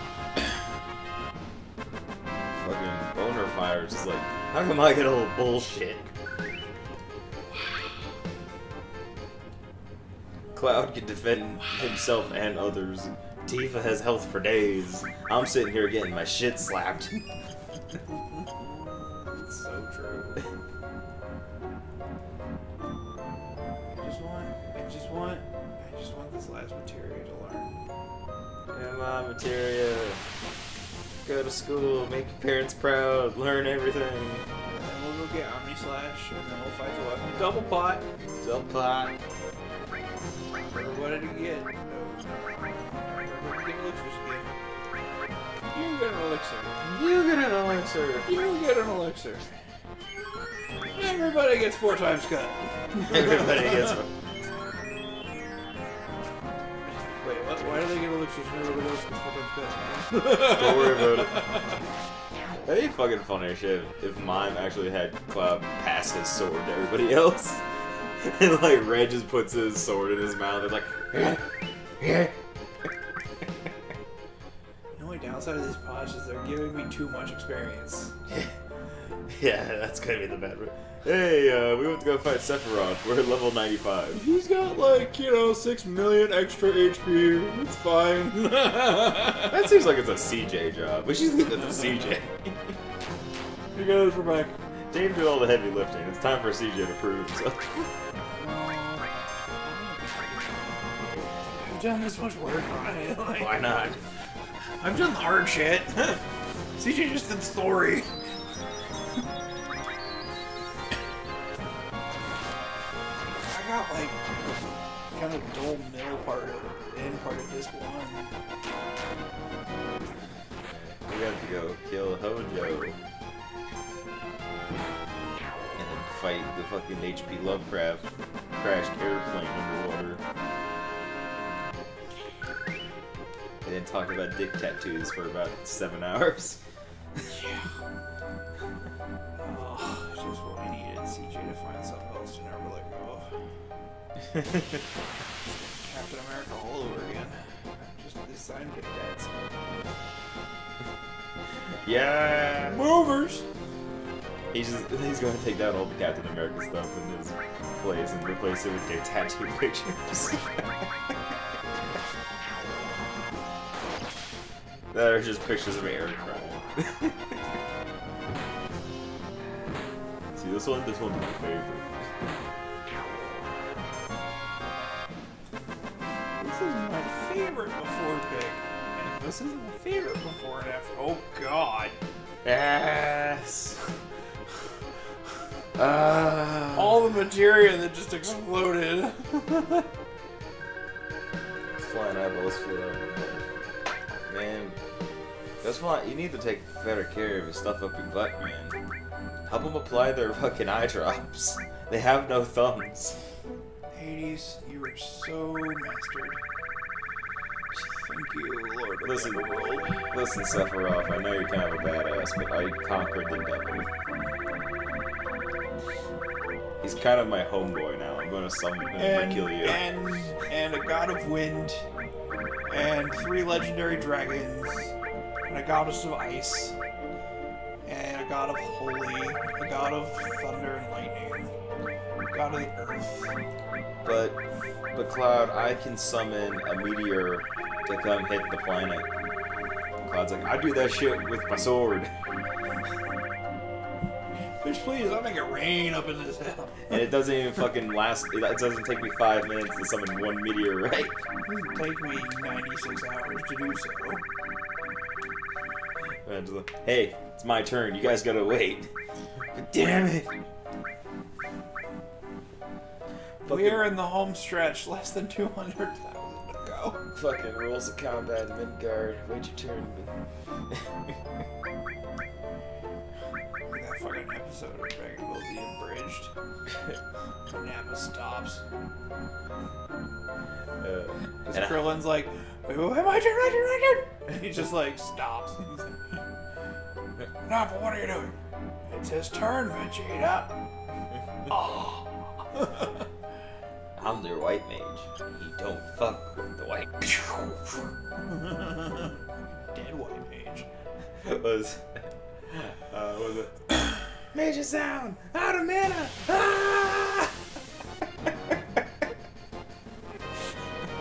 fucking boner fires is like, how come I get all bullshit? Cloud can defend himself and others. Tifa has health for days. I'm sitting here getting my shit slapped. It's so true. I just want, I just want, I just want this last materia to learn. Come on, materia. Go to school, make your parents proud, learn everything. And we'll go get Omni Slash, and then we'll fight the weapon. Double pot! Jump pot. What did he get? Remember, get elixirs again. You get an elixir. You get an elixir. You get an elixir. Everybody gets four times cut. Everybody gets one. Wait, what? Why do they get elixirs and everybody else gets four times cut? Don't worry about it. That'd be fucking funny shit if Mime actually had Cloud pass his sword to everybody else. and like Red just puts his sword in his mouth and like The only downside of these pods is they're giving me too much experience. Yeah, that's gonna be the bad one. Hey, uh, we went to go fight Sephiroth. We're at level 95. He's got like, you know, six million extra HP. It's fine. That seems like it's a CJ job. We should leave it to CJ. you guys are back. Dave did all the heavy lifting. It's time for CJ to prove himself. I've done this much work on it. Like, Why not? I've done the hard shit. CJ just did story. I got like kind of dull middle part of in part of disc one. We have to go kill Hojo. Fight the fucking HP Lovecraft crashed airplane underwater. And then talk about dick tattoos for about seven hours. Oh, just what I needed CJ to find something else to never let go of. Captain America all over again. Just this time get dads. yeah! Movers! He's just, he's going to take down all the Captain America stuff in his place and replace it with dick tattoo pictures. that are just pictures of Aaron crying. See, this one, this one's my favorite. This is my favorite before pick. And this is my favorite before and after. Oh god. Yes. Ah. All the materia that just exploded. flying eyeballs flew out. Man, that's why you need to take better care of your stuff up your butt, man. Help them apply their fucking eye drops. They have no thumbs. Hades, you are so mastered. Thank you, Lord Listen, listen, Sephiroth. I know you're kind of a badass, but I conquered the devil. He's kind of my homeboy now. I'm gonna summon him And, and kill you. and and a god of wind, and three legendary dragons, and a goddess of ice, and a god of holy, a god of thunder and lightning, a god of the earth. But, but Cloud, I can summon a meteor to come hit the planet. Cloud's like, I do that shit with my sword. Bitch, please, I'll make it rain up in this hell. And it doesn't even fucking last, it doesn't take me five minutes to summon one meteorite. It doesn't take me 96 hours to do so. Just uh, like, hey, it's my turn, you guys gotta wait. But damn it! We're in the home stretch, less than 200,000 to go. Fucking rules of combat Midgard. Wait your turn. Fucking episode of Dragon Ball Z Abridged. Nappa stops. uh, and I- Krillin's like, my turn, my turn, my turn! And he just like stops. He's like, Nappa, what are you doing? It's his turn, Vegeta. oh. I'm their white mage. He don't fuck with the white. Dead white mage. was uh, what was it? Major sound out of mana. Ah!